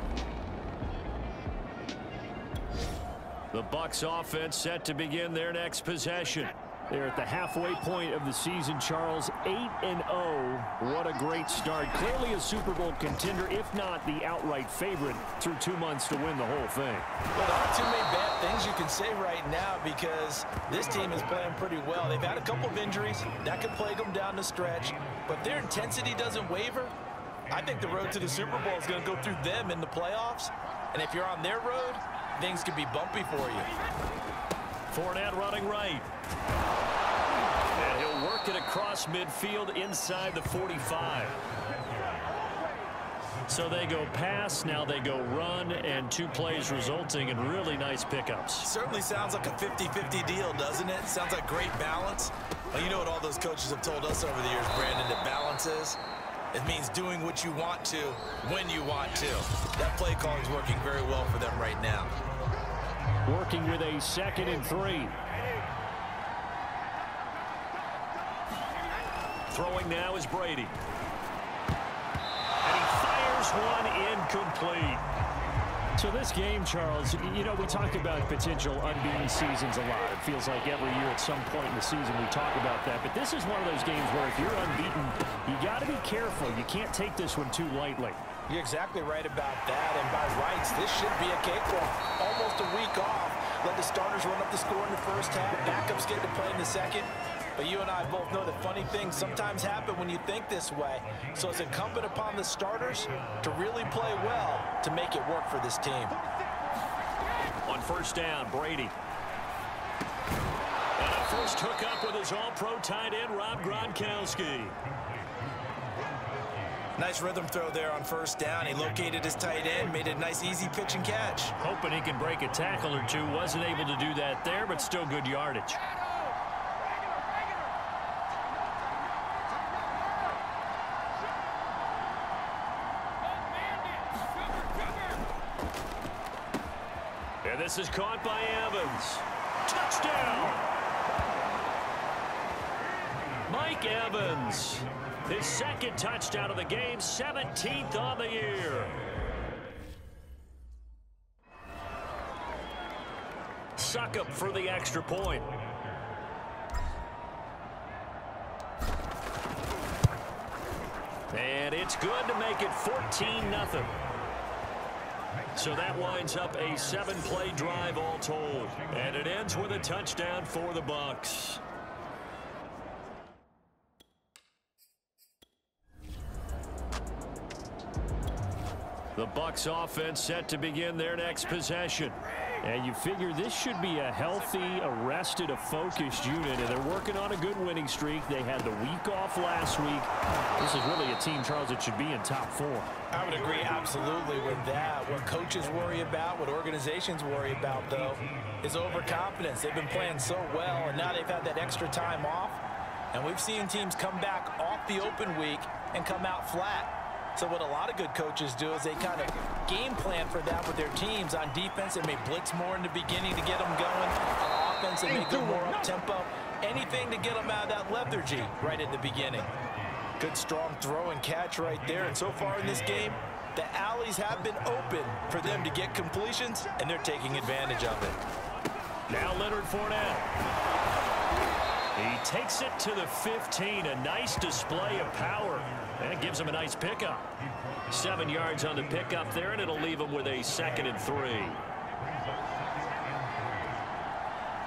Offense set to begin their next possession. They're at the halfway point of the season, Charles. 8-0. What a great start. Clearly a Super Bowl contender, if not the outright favorite, through two months to win the whole thing. Well, there aren't too many bad things you can say right now because this team is playing pretty well. They've had a couple of injuries. That could plague them down the stretch. But their intensity doesn't waver. I think the road to the Super Bowl is going to go through them in the playoffs. And if you're on their road, things could be bumpy for you. Fournette running right. And he'll work it across midfield inside the 45. So they go pass, now they go run, and two plays resulting in really nice pickups. Certainly sounds like a 50-50 deal, doesn't it? Sounds like great balance. Well, you know what all those coaches have told us over the years, Brandon, that balance is? It means doing what you want to when you want to. That play call is working very well for them right now. Working with a second and three. Throwing now is Brady. And he fires one incomplete. So this game, Charles, you know, we talk about potential unbeaten seasons a lot. It feels like every year at some point in the season we talk about that. But this is one of those games where if you're unbeaten, you got to be careful. You can't take this one too lightly. You're exactly right about that. And by rights, this should be a cakewalk. Almost a week off. Let the starters run up the score in the first half. Backups get to play in the second. But you and I both know that funny things sometimes happen when you think this way. So it's incumbent upon the starters to really play well to make it work for this team. On first down, Brady. And a first hookup with his all-pro tight end, Rob Gronkowski. Nice rhythm throw there on first down. He located his tight end, made a nice easy pitch and catch. Hoping he can break a tackle or two. Wasn't able to do that there, but still good yardage. This is caught by Evans. Touchdown! Mike Evans. His second touchdown of the game, 17th on the year. Succop for the extra point. And it's good to make it 14-0. So that winds up a seven-play drive all told. And it ends with a touchdown for the Bucs. The Bucs offense set to begin their next possession. And you figure this should be a healthy, arrested, a focused unit, and they're working on a good winning streak. They had the week off last week. This is really a team, Charles, that should be in top four. I would agree absolutely with that. What coaches worry about, what organizations worry about, though, is overconfidence. They've been playing so well, and now they've had that extra time off. And we've seen teams come back off the open week and come out flat. So what a lot of good coaches do is they kind of game plan for that with their teams. On defense, they may blitz more in the beginning to get them going. On offense, they may go more up-tempo. Anything to get them out of that lethargy right at the beginning. Good strong throw and catch right there. And so far in this game, the alleys have been open for them to get completions, and they're taking advantage of it. Now Leonard Fournette. He takes it to the 15. A nice display of power. That gives him a nice pickup. Seven yards on the pickup there, and it'll leave him with a second and three.